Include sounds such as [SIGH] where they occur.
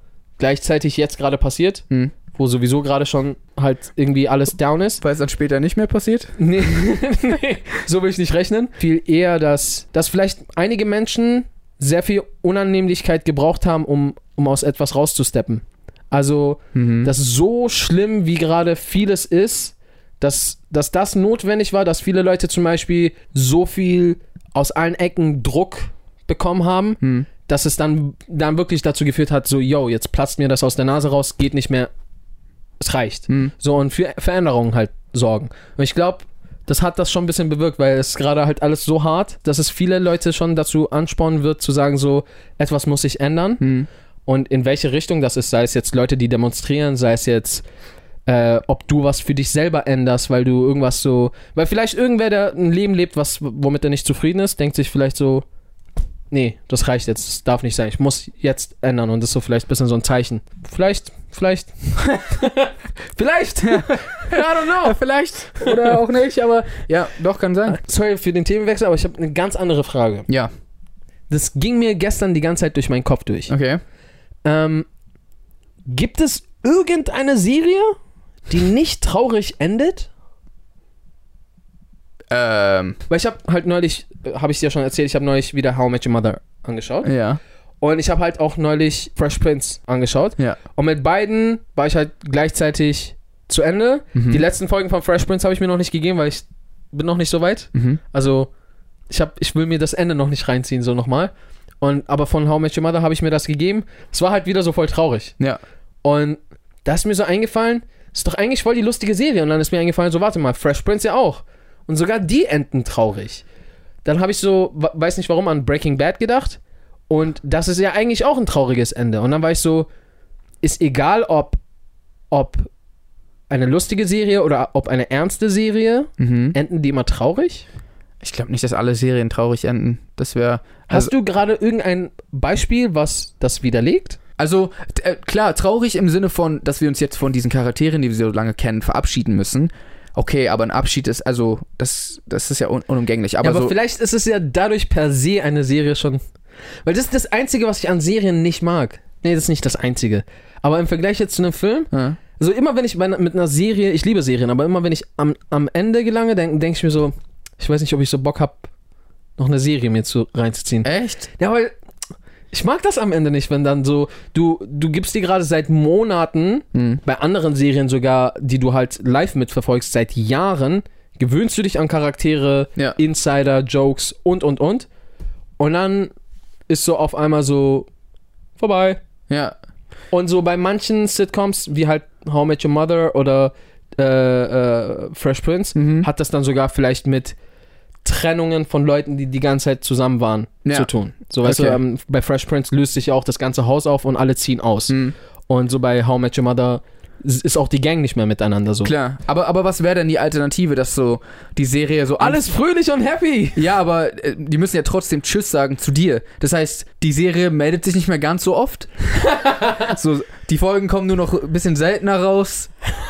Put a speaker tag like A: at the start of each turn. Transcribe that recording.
A: gleichzeitig jetzt gerade passiert,
B: Hm.
A: wo sowieso gerade schon halt irgendwie alles down ist.
B: Weil es dann später nicht mehr passiert?
A: Nee, [LAUGHS] nee, so will ich nicht rechnen. Viel eher, dass, dass vielleicht einige Menschen sehr viel Unannehmlichkeit gebraucht haben, um, um aus etwas rauszusteppen. Also,
B: Mhm.
A: dass so schlimm, wie gerade vieles ist, dass, dass das notwendig war, dass viele Leute zum Beispiel so viel aus allen Ecken Druck bekommen haben,
B: Hm.
A: dass es dann, dann wirklich dazu geführt hat, so, yo, jetzt platzt mir das aus der Nase raus, geht nicht mehr, es reicht.
B: Hm.
A: So, und für Veränderungen halt sorgen. Und ich glaube, das hat das schon ein bisschen bewirkt, weil es gerade halt alles so hart, dass es viele Leute schon dazu anspornen wird, zu sagen, so, etwas muss sich ändern.
B: Hm.
A: Und in welche Richtung das ist, sei es jetzt Leute, die demonstrieren, sei es jetzt, äh, ob du was für dich selber änderst, weil du irgendwas so. Weil vielleicht irgendwer, der ein Leben lebt, was, womit er nicht zufrieden ist, denkt sich vielleicht so, nee, das reicht jetzt, das darf nicht sein, ich muss jetzt ändern und das ist so vielleicht ein bisschen so ein Zeichen. Vielleicht, vielleicht.
B: [LAUGHS]
A: vielleicht! I don't know.
B: Vielleicht. Oder auch nicht, aber ja, doch, kann sein.
A: Sorry für den Themenwechsel, aber ich habe eine ganz andere Frage.
B: Ja,
A: Das ging mir gestern die ganze Zeit durch meinen Kopf durch.
B: okay.
A: Ähm, gibt es irgendeine Serie, die nicht traurig endet?
B: Ähm,
A: Weil ich habe halt neulich, habe ich dir schon erzählt, ich habe neulich wieder How I Met Your Mother angeschaut.
B: ja.
A: Und ich habe halt auch neulich Fresh Prince angeschaut.
B: Ja.
A: Und mit beiden war ich halt gleichzeitig zu Ende.
B: Mhm.
A: Die letzten Folgen von Fresh Prince habe ich mir noch nicht gegeben, weil ich bin noch nicht so weit.
B: Mhm.
A: Also ich, hab, ich will mir das Ende noch nicht reinziehen, so nochmal. Und, aber von How I Met Your Mother habe ich mir das gegeben. Es war halt wieder so voll traurig.
B: Ja.
A: Und da ist mir so eingefallen, ist doch eigentlich voll die lustige Serie. Und dann ist mir eingefallen, so warte mal, Fresh Prince ja auch. Und sogar die enden traurig. Dann habe ich so, wa- weiß nicht warum, an Breaking Bad gedacht. Und das ist ja eigentlich auch ein trauriges Ende. Und dann war ich so, ist egal, ob, ob eine lustige Serie oder ob eine ernste Serie,
B: Mhm.
A: enden die immer traurig?
B: Ich glaube nicht, dass alle Serien traurig enden. Das wäre.
A: Hast du gerade irgendein Beispiel, was das widerlegt?
B: Also, t- äh, klar, traurig im Sinne von, dass wir uns jetzt von diesen Charakteren, die wir so lange kennen, verabschieden müssen. Okay, aber ein Abschied ist, also, das, das ist ja un unumgänglich. Aber,
A: Aber,
B: so,
A: vielleicht ist es ja dadurch per se eine Serie schon. Weil das ist das Einzige, was ich an Serien nicht mag. Nee, das ist nicht das Einzige. Aber im Vergleich jetzt zu einem Film,
B: Ja.
A: also immer wenn ich bei, einer- mit einer Serie, ich liebe Serien, aber immer wenn ich am, am Ende gelange, denke denk ich mir so, ich weiß nicht, ob ich so Bock habe, noch eine Serie mir zu, reinzuziehen.
B: Echt?
A: Ja, weil ich mag das am Ende nicht, wenn dann so, du, du gibst dir gerade seit Monaten, bei anderen Serien sogar, die du halt live mitverfolgst, seit Jahren, gewöhnst du dich an Charaktere,
B: Ja.
A: Insider, Jokes und, und, und. Und dann ist so auf einmal so vorbei.
B: Ja.
A: Und so bei manchen Sitcoms, wie halt How I Met Your Mother oder äh, äh, Fresh Prince,
B: Mhm.
A: hat das dann sogar vielleicht mit Trennungen von Leuten, die die ganze Zeit zusammen waren,
B: Ja.
A: zu tun. So, weißt
B: Okay.
A: du, ähm, bei Fresh Prince löst sich ja auch das ganze Haus auf und alle ziehen aus.
B: Mhm.
A: Und so bei How I Met Your Mother s- ist auch die Gang nicht mehr miteinander so.
B: Klar. Aber, aber was wäre denn die Alternative, dass so die Serie so.
A: Alles fröhlich und happy!
B: Ja, aber äh, die müssen ja trotzdem Tschüss sagen zu dir. Das heißt, die Serie meldet sich nicht mehr ganz
A: [LAUGHS]
B: so oft. so, die Folgen kommen nur noch ein bisschen seltener raus.